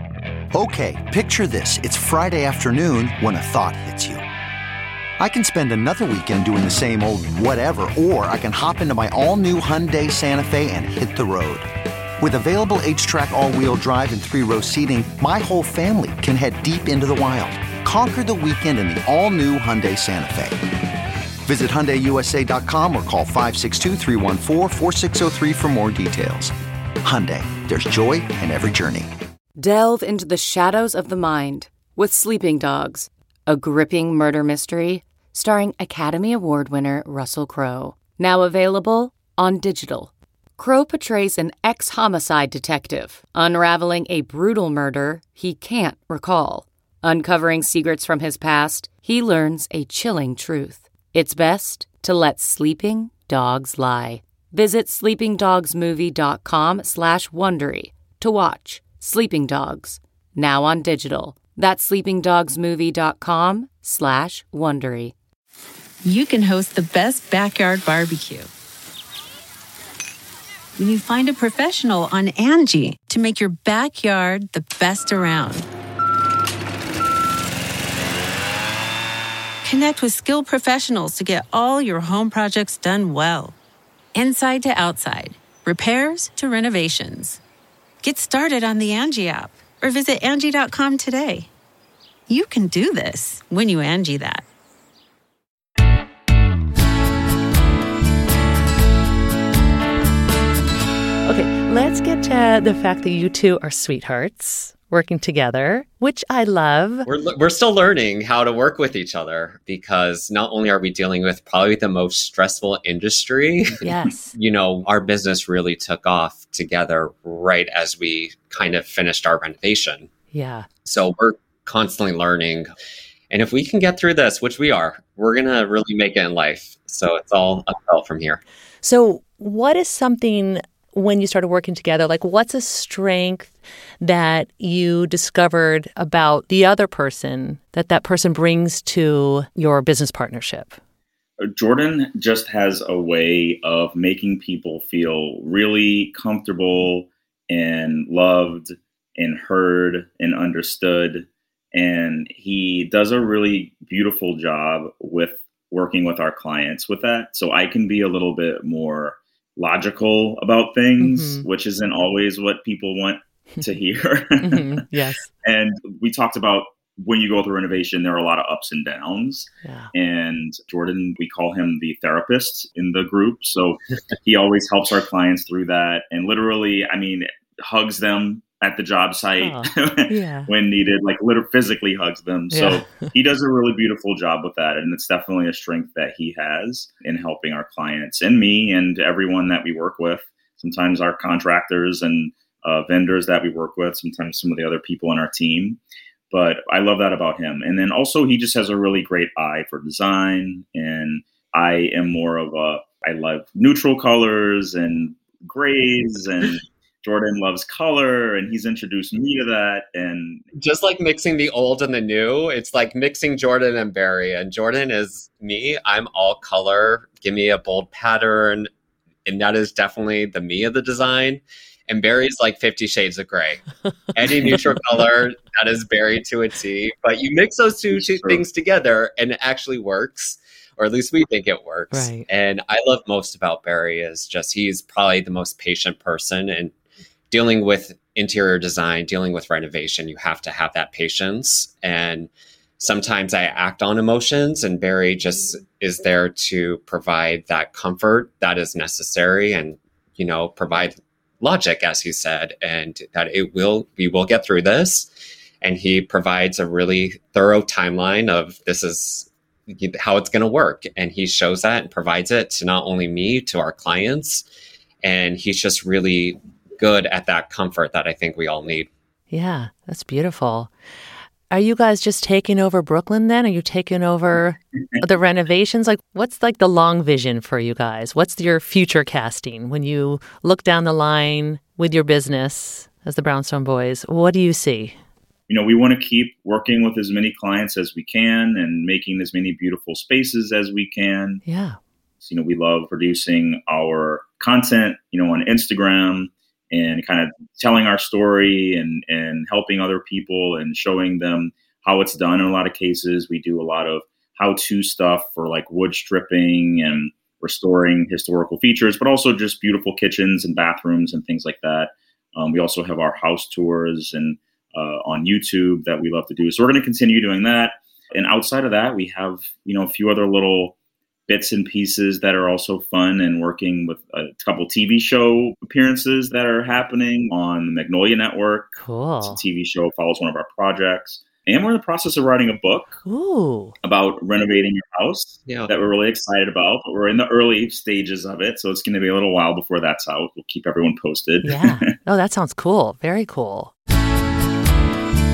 Okay, picture this. It's Friday afternoon when a thought hits you. I can spend another weekend doing the same old whatever, or I can hop into my all new Hyundai Santa Fe and hit the road. With available HTRAC, all wheel drive, and three row seating, my whole family can head deep into the wild. Conquer the weekend in the all new Hyundai Santa Fe. Visit HyundaiUSA.com or call 562-314-4603 for more details. Hyundai, there's joy in every journey. Delve into the shadows of the mind with Sleeping Dogs, a gripping murder mystery starring Academy Award winner Russell Crowe. Now available on digital. Crowe portrays an ex homicide detective unraveling a brutal murder he can't recall. Uncovering secrets from his past, he learns a chilling truth. It's best to let sleeping dogs lie. Visit sleepingdogsmovie.com slash Wondery to watch Sleeping Dogs, now on digital. That's sleepingdogsmovie.com slash Wondery. you can host the best backyard barbecue. When you find a professional on Angie to make your backyard the best around. Connect with skilled professionals to get all your home projects done well. Inside to outside, repairs to renovations. Get started on the Angie app or visit Angie.com today. You can do this when you Angie that. Okay, let's get to the fact that you two are sweethearts working together, which I love. We're, we're still learning how to work with each other because not only are we dealing with probably the most stressful industry, Yes. you know, our business really took off together right as we kind of finished our renovation. Yeah. So we're constantly learning. And if we can get through this, which we are, we're going to really make it in life. So it's all uphill from here. So, what is something when you started working together? Like, what's a strength that you discovered about the other person that that person brings to your business partnership? Uh, Jordan just has a way of making people feel really comfortable and loved and heard and understood. And he does a really beautiful job with working with our clients with that. So I can be a little bit more logical about things, Mhm. which isn't always what people want to hear. Mhm. Yes. and we talked about when you go through renovation, there are a lot of ups and downs. Yeah. And Jordan, we call him the therapist in the group. So he always helps our clients through that and literally, I mean, hugs them at the job site Yeah. when needed, like literally physically hugs them. So he does a really beautiful job with that. And it's definitely a strength that he has in helping our clients and me and everyone that we work with. Sometimes our contractors and uh, vendors that we work with, sometimes some of the other people on our team. But I love that about him. And then also, he just has a really great eye for design. And I am more of a, I love neutral colors and grays and Jordan loves color and he's introduced me to that and Just like mixing the old and the new, it's like mixing Jordan and Barry. And Jordan is me. I'm all color. Give me a bold pattern. And that is definitely the me of the design. And Barry's like 50 shades of gray. Any neutral color, that is Barry to a T. But you mix those two two things together and it actually works. Or at least we think it works. Right. And I love most about Barry is just he's probably the most patient person and dealing with interior design, dealing with renovation, you have to have that patience. And sometimes I act on emotions, and Barry just is there to provide that comfort that is necessary and, you know, provide logic, as he said, and that it will, we will get through this. And he provides a really thorough timeline of this is how it's going to work. And he shows that and provides it to not only me, to our clients. And he's just really good at that comfort that I think we all need. Yeah. That's beautiful. Are you guys just taking over Brooklyn then? Are you taking over the renovations? Like, what's like the long vision for you guys? What's your future casting when you look down the line with your business as the Brownstone Boys? What do you see? you know, we want to keep working with as many clients as we can and making as many beautiful spaces as we can. Yeah. So, you know, we love producing our content, you know, on Instagram and kind of telling our story and and helping other people and showing them how it's done in a lot of cases. We do a lot of how-to stuff for like wood stripping and restoring historical features, but also just beautiful kitchens and bathrooms and things like that. Um, we also have our house tours and uh, on YouTube that we love to do. So we're going to continue doing that. And outside of that, we have you know a few other little bits and pieces that are also fun and working with a couple TV show appearances that are happening on the Magnolia Network. It's Cool. a TV show follows one of our projects. And we're in the process of writing a book Ooh. about renovating your house Yeah. that we're really excited about. But we're in the early stages of it, so it's going to be a little while before that's out. We'll keep everyone posted. Yeah. Oh, that sounds cool. Very cool.